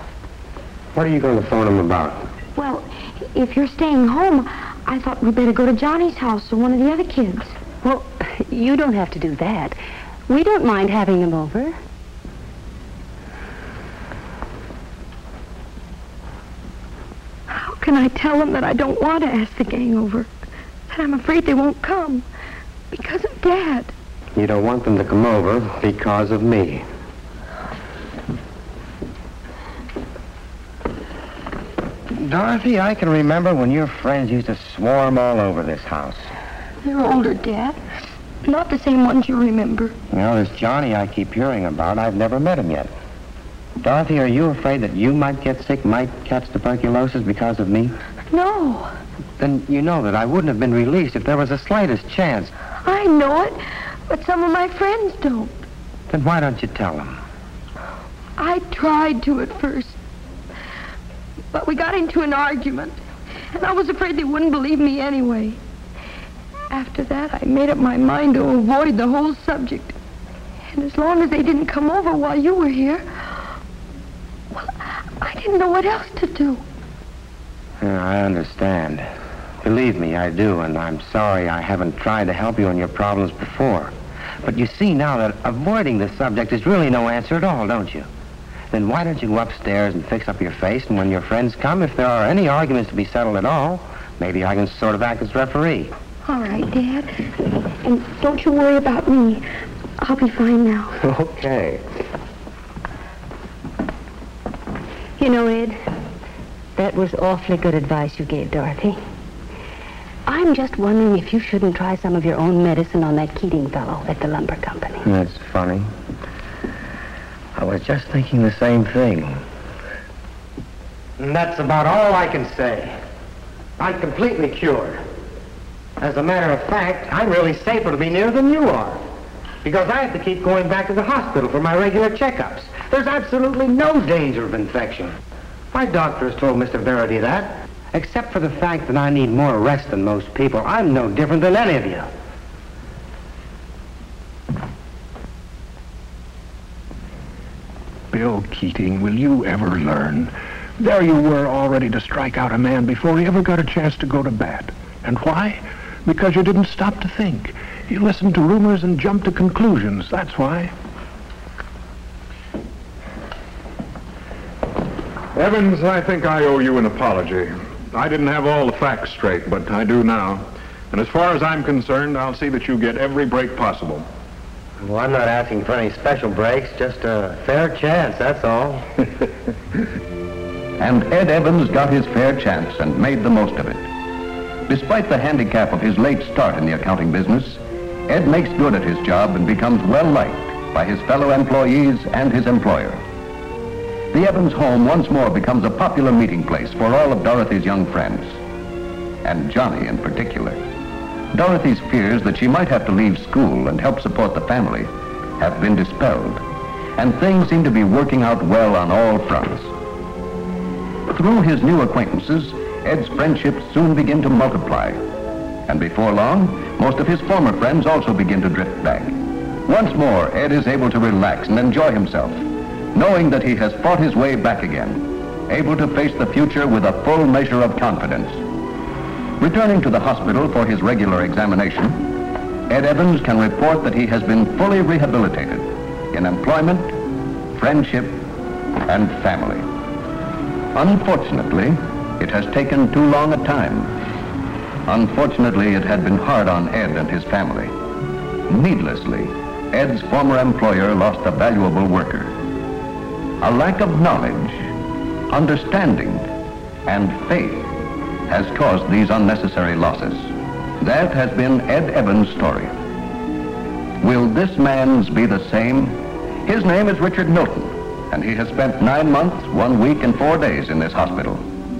What are you going to phone him about? Well, if you're staying home, I thought we'd better go to Johnny's house or one of the other kids. Well, you don't have to do that. We don't mind having them over. How can I tell them that I don't want to ask the gang over? That I'm afraid they won't come because of Dad. You don't want them to come over because of me. Dorothy, I can remember when your friends used to swarm all over this house. They're older, Dad. Not the same ones you remember. Well, this Johnny I keep hearing about, I've never met him yet. Dorothy, are you afraid that you might get sick, might catch tuberculosis because of me? No, Then you know that I wouldn't have been released if there was the slightest chance. I know it, but some of my friends don't. Then why don't you tell them? I tried to at first. But we got into an argument, and I was afraid they wouldn't believe me anyway. After that, I made up my mind to avoid the whole subject. And as long as they didn't come over while you were here, well, I didn't know what else to do. Yeah, I understand. Believe me, I do, and I'm sorry I haven't tried to help you in your problems before. But you see now that avoiding the subject is really no answer at all, don't you? Then why don't you go upstairs and fix up your face, and when your friends come, if there are any arguments to be settled at all, maybe I can sort of act as referee. All right, Dad. And don't you worry about me. I'll be fine now. okay. You know, Ed, that was awfully good advice you gave Dorothy. I'm just wondering if you shouldn't try some of your own medicine on that Keating fellow at the lumber company. That's funny. I was just thinking the same thing. And that's about all I can say. I'm completely cured. As a matter of fact, I'm really safer to be near than you are. Because I have to keep going back to the hospital for my regular checkups. There's absolutely no danger of infection. My doctor has told Mr. Verity that. Except for the fact that I need more rest than most people, I'm no different than any of you. Keating, will you ever learn? There you were, all ready to strike out a man before he ever got a chance to go to bat. And why? Because you didn't stop to think. You listened to rumors and jumped to conclusions. That's why. Evans, I think I owe you an apology. I didn't have all the facts straight, but I do now. And as far as I'm concerned, I'll see that you get every break possible. Well, I'm not asking for any special breaks, just a fair chance, that's all. And Ed Evans got his fair chance and made the most of it. Despite the handicap of his late start in the accounting business, Ed makes good at his job and becomes well liked by his fellow employees and his employer. The Evans home once more becomes a popular meeting place for all of Dorothy's young friends, and Johnny in particular. Dorothy's fears that she might have to leave school and help support the family have been dispelled, and things seem to be working out well on all fronts. Through his new acquaintances, Ed's friendships soon begin to multiply. And before long, most of his former friends also begin to drift back. Once more, Ed is able to relax and enjoy himself, knowing that he has fought his way back again, able to face the future with a full measure of confidence. Returning to the hospital for his regular examination, Ed Evans can report that he has been fully rehabilitated in employment, friendship, and family. Unfortunately, it has taken too long a time. Unfortunately, it had been hard on Ed and his family. Needlessly, Ed's former employer lost a valuable worker. A lack of knowledge, understanding, and faith has caused these unnecessary losses. That has been Ed Evans' story. Will this man's be the same? His name is Richard Milton, and he has spent nine months, one week, and four days in this hospital.